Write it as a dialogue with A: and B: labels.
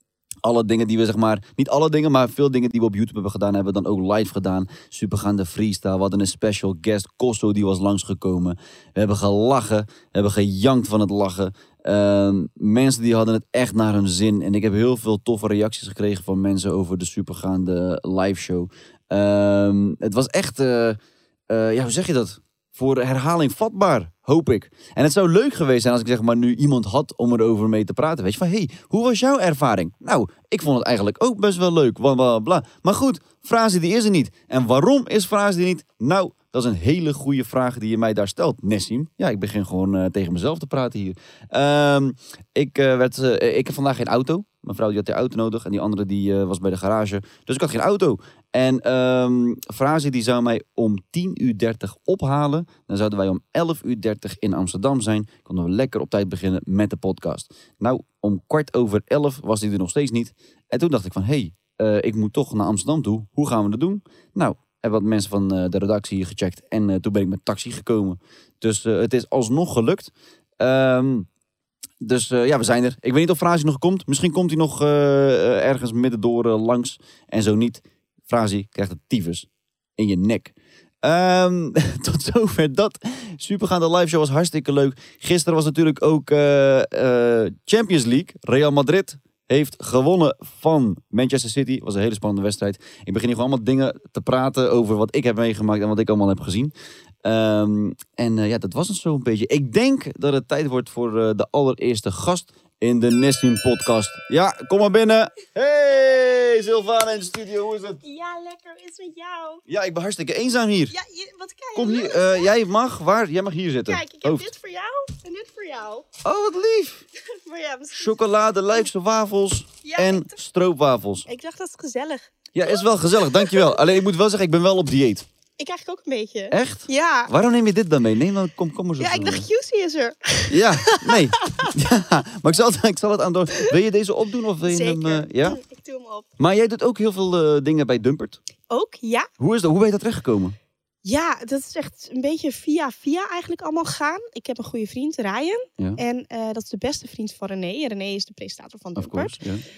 A: alle dingen die we zeg maar, niet alle dingen, maar veel dingen die we op YouTube hebben gedaan, hebben we dan ook live gedaan. Supergaande freestyle. We hadden een special guest, Kosso, die was langsgekomen. We hebben gelachen, we hebben gejankt van het lachen. Ehm, mensen die hadden het echt naar hun zin. En ik heb heel veel toffe reacties gekregen van mensen over de supergaande live show. Ehm, het was echt, eh, eh, ja, hoe zeg je dat? Voor herhaling vatbaar, hoop ik. En het zou leuk geweest zijn als ik zeg maar nu iemand had om erover mee te praten. Weet je, van hey, hoe was jouw ervaring? Nou, ik vond het eigenlijk ook best wel leuk, bla bla bla. Maar goed, Frazi die is er niet. En waarom is Frazi die niet? Nou, dat is een hele goede vraag die je mij daar stelt, Nessim. Ja, ik begin gewoon eh, tegen mezelf te praten hier. Ehm, ik, eh, werd, eh, ik heb vandaag geen auto. Mijn vrouw die had die auto nodig en die andere die eh, was bij de garage. Dus ik had geen auto. En ehm Frazi die zou mij om 10.30 uur ophalen. Dan zouden wij om 11.30 uur in Amsterdam zijn. Konden we lekker op tijd beginnen met de podcast. Nou, om kwart over 11 was die er nog steeds niet. En toen dacht ik van, hé, hey, eh, ik moet toch naar Amsterdam toe. Hoe gaan we dat doen? Nou, hebben wat mensen van eh, de redactie hier gecheckt. En eh, toen ben ik met taxi gekomen. Dus eh, het is alsnog gelukt. Ehm dus eh, ja, we zijn er. Ik weet niet of Frazi nog komt. Misschien komt hij nog eh, eh, ergens middendoor eh, langs. En zo niet. Frazi krijgt het tyfus in je nek. Ehm, tot zover dat. Supergaande live show was hartstikke leuk. Gisteren was natuurlijk ook eh, eh, Champions League. Real Madrid heeft gewonnen van Manchester City. Was een hele spannende wedstrijd. Ik begin hier gewoon allemaal dingen te praten over wat ik heb meegemaakt en wat ik allemaal heb gezien. Ehm, en eh, ja, dat was het zo'n beetje. Ik denk dat het tijd wordt voor eh, de allereerste gast in de Nesting podcast. Ja, kom maar binnen. Hey, Sylvana in de studio, hoe is het?
B: Ja, lekker is met jou.
A: Ja, ik ben hartstikke eenzaam hier.
B: Ja, je, wat kijk.
A: Kom hier, eh, jij mag, waar? Jij mag hier zitten.
B: Kijk, ik heb
A: Hoofd.
B: dit voor jou en dit voor jou.
A: Oh, wat lief.
B: Maar ja, misschien...
A: Chocolade, Leidse wafels
B: Ja,
A: en
B: ik dacht-
A: stroopwafels.
B: Ik dacht dat is gezellig.
A: Ja, is wel gezellig, dankjewel. Alleen ik moet wel zeggen, ik ben wel op dieet.
B: Ik eigenlijk ook een beetje.
A: Echt?
B: Ja.
A: Waarom neem je dit dan mee? Neem dan komkommers
B: Ja,
A: of zo
B: ik
A: mee.
B: dacht QC is er.
A: Ja, nee. ja, maar ik zal, het- ik zal het aan door. Wil je deze opdoen of wil je
B: Zeker.
A: hem... eh, ja?
B: Ik doe hem op.
A: Maar jij doet ook heel veel eh, dingen bij Dumpert.
B: Ook, ja.
A: Hoe, is dat? Hoe ben je daar terechtgekomen?
B: Ja, dat is echt een beetje via via eigenlijk allemaal gaan. Ik heb een goede vriend, Ryan.
A: Ja.
B: En eh, dat is de beste vriend van René. René is de presentator van
A: Of
B: Dumpert.
A: course. Ja.